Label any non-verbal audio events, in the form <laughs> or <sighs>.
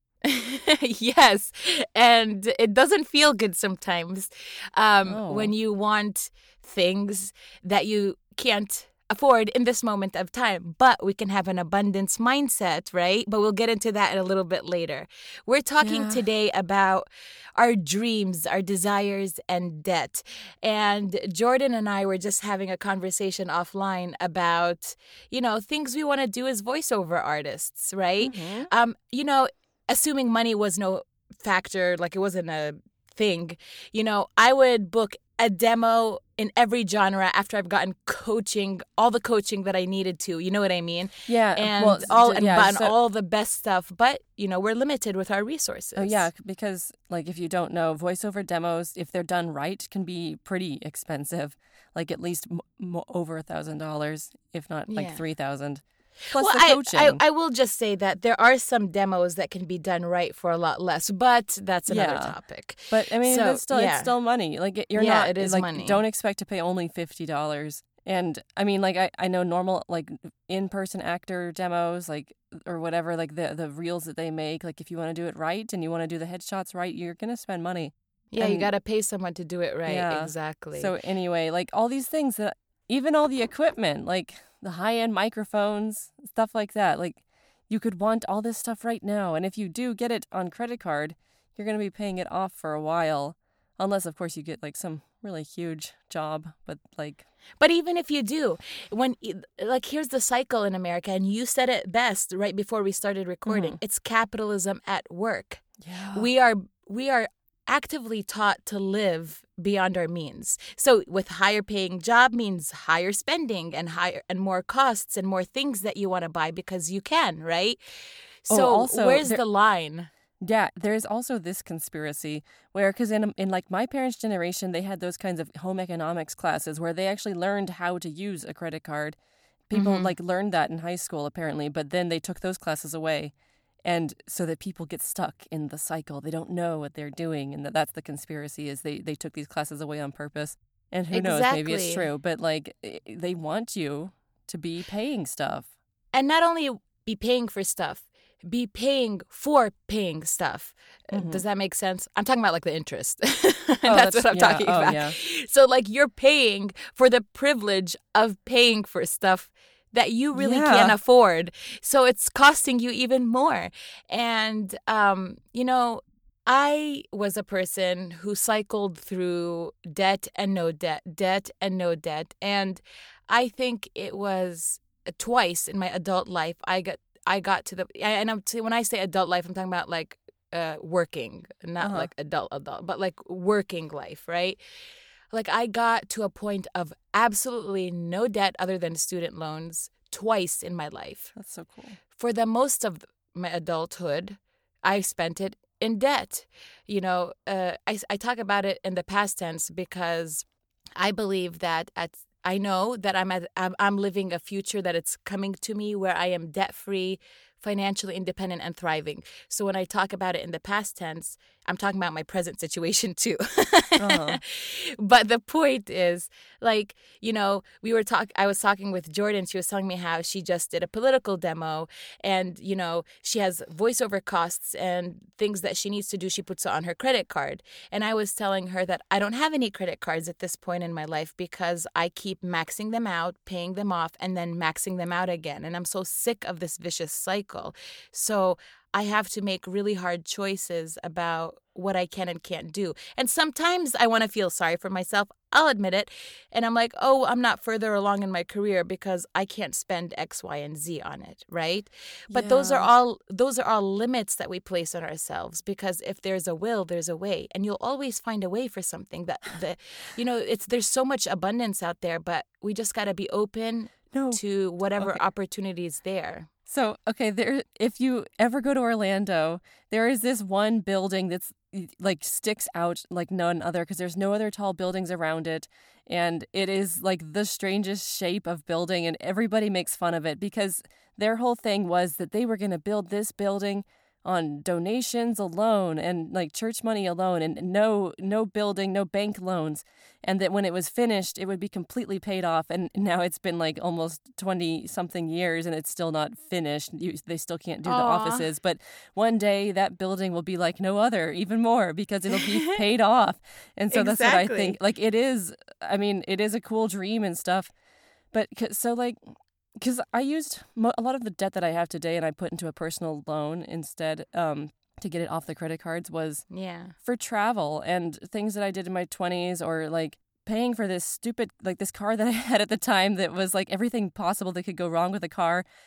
<laughs> yes. And it doesn't feel good sometimes um, Oh. when you want things that you can't afford in this moment of time. But we can have an abundance mindset, right? But we'll get into that in a little bit later. We're talking Yeah. today about our dreams, our desires, and debt. And Jordan and I were just having a conversation offline about, you know, things we want to do as voiceover artists, right? Mhm. Um, you know, assuming money was no factor, like it wasn't a thing, you know, I would book a demo in every genre after I've gotten coaching, all the coaching that I needed to. You know what I mean? Yeah. And well, all and yeah, so- all the best stuff, but you know, we're limited with our resources. Oh yeah, because like if you don't know, voiceover demos, if they're done right, can be pretty expensive. Like at least m- m- over a thousand dollars, if not like Yeah. three thousand. Plus well, the I, coaching. I, I will just say that there are some demos that can be done right for a lot less, but that's another Yeah. topic. But I mean, So, it's still yeah. it's still money. Like you're Yeah, not. it is like, money. Don't expect to pay only fifty dollars. And I mean, like I, I know normal like in person actor demos, like or whatever, like the the reels that they make. Like if you want to do it right and you want to do the headshots right, you're gonna spend money. Yeah, you got to pay someone to do it right. Yeah. Exactly. So anyway, like all these things that even all the equipment, like the high end microphones, stuff like that, like you could want all this stuff right now. And if you do get it on credit card, you're gonna be paying it off for a while. Unless of course you get like some really huge job, but like But even if you do, when like here's the cycle in America, and you said it best right before we started recording. Mm-hmm. It's capitalism at work. yeah. We are we are actively taught to live beyond our means. So with higher paying job means higher spending and higher and more costs and more things that you want to buy because you can, right? Oh, So also, where's there- the line? Yeah, there's also this conspiracy where, because in in like my parents' generation, they had those kinds of home economics classes where they actually learned how to use a credit card. People Mhm. like learned that in high school apparently, but then they took those classes away, and so that people get stuck in the cycle. They don't know what they're doing, and that that's the conspiracy is they they took these classes away on purpose. And who knows, maybe it's true, but like they want you to be paying stuff. and not only be paying for stuff be paying for paying stuff Uh, Mhm. does that make sense i'm talking about like the interest <laughs> Oh, that's, what i'm yeah, talking oh, about yeah. so like you're paying for the privilege of paying for stuff that you really Yeah. can't afford so it's costing you even more and um you know I was a person who cycled through debt and no debt, debt and no debt. And I think it was twice in my adult life I got I got to the and I'm, when I say adult life I'm talking about like uh working, not Uh-huh. like adult adult, but like working life, right? Like I got to a point of absolutely no debt other than student loans twice in my life That's so cool. for the most of my adulthood, I spent it in debt. You know, uh, I, I talk about it in the past tense because I believe that at I know that I'm at I'm, I'm living a future that it's coming to me where I am debt free, financially independent, and thriving. So when I talk about it in the past tense, I'm talking about my present situation too. Uh-huh. <laughs> but the point is, like, you know, we were talk. I was talking with Jordan. She was telling me how she just did a political demo, and you know, she has voiceover costs and things that she needs to do. She puts it on her credit card, and I was telling her that I don't have any credit cards at this point in my life because I keep maxing them out, paying them off, and then maxing them out again. And I'm so sick of this vicious cycle cycle. So I have to make really hard choices about what I can and can't do. And sometimes I want to feel sorry for myself. I'll admit it. And I'm like, oh, I'm not further along in my career because I can't spend X, Y, and Z on it, right? But those are all those are all limits that we place on ourselves because if there's a will, there's a way. And you'll always find a way for something that the <sighs> you know, it's there's so much abundance out there, but we just gotta be open No. to whatever Okay. opportunity is there. So, okay, there if you ever go to Orlando, there is this one building that's like sticks out like none other because there's no other tall buildings around it and it is like the strangest shape of building and everybody makes fun of it because their whole thing was that they were going to build this building on donations alone and like church money alone and no no building no bank loans and that when it was finished it would be completely paid off and now it's been like almost 20 something years and it's still not finished. You, they still can't do the offices but one day that building will be like no other even more because it'll be <laughs> paid off. And so that's what i think. Like it is i mean it is a cool dream and stuff but so like because I used mo- a lot of the debt that I have today and I put into a personal loan instead um, to get it off the credit cards was Yeah. for travel and things that I did in my 20s or like paying for this stupid like this car that I <laughs> had at the time that was like everything possible that could go wrong with a car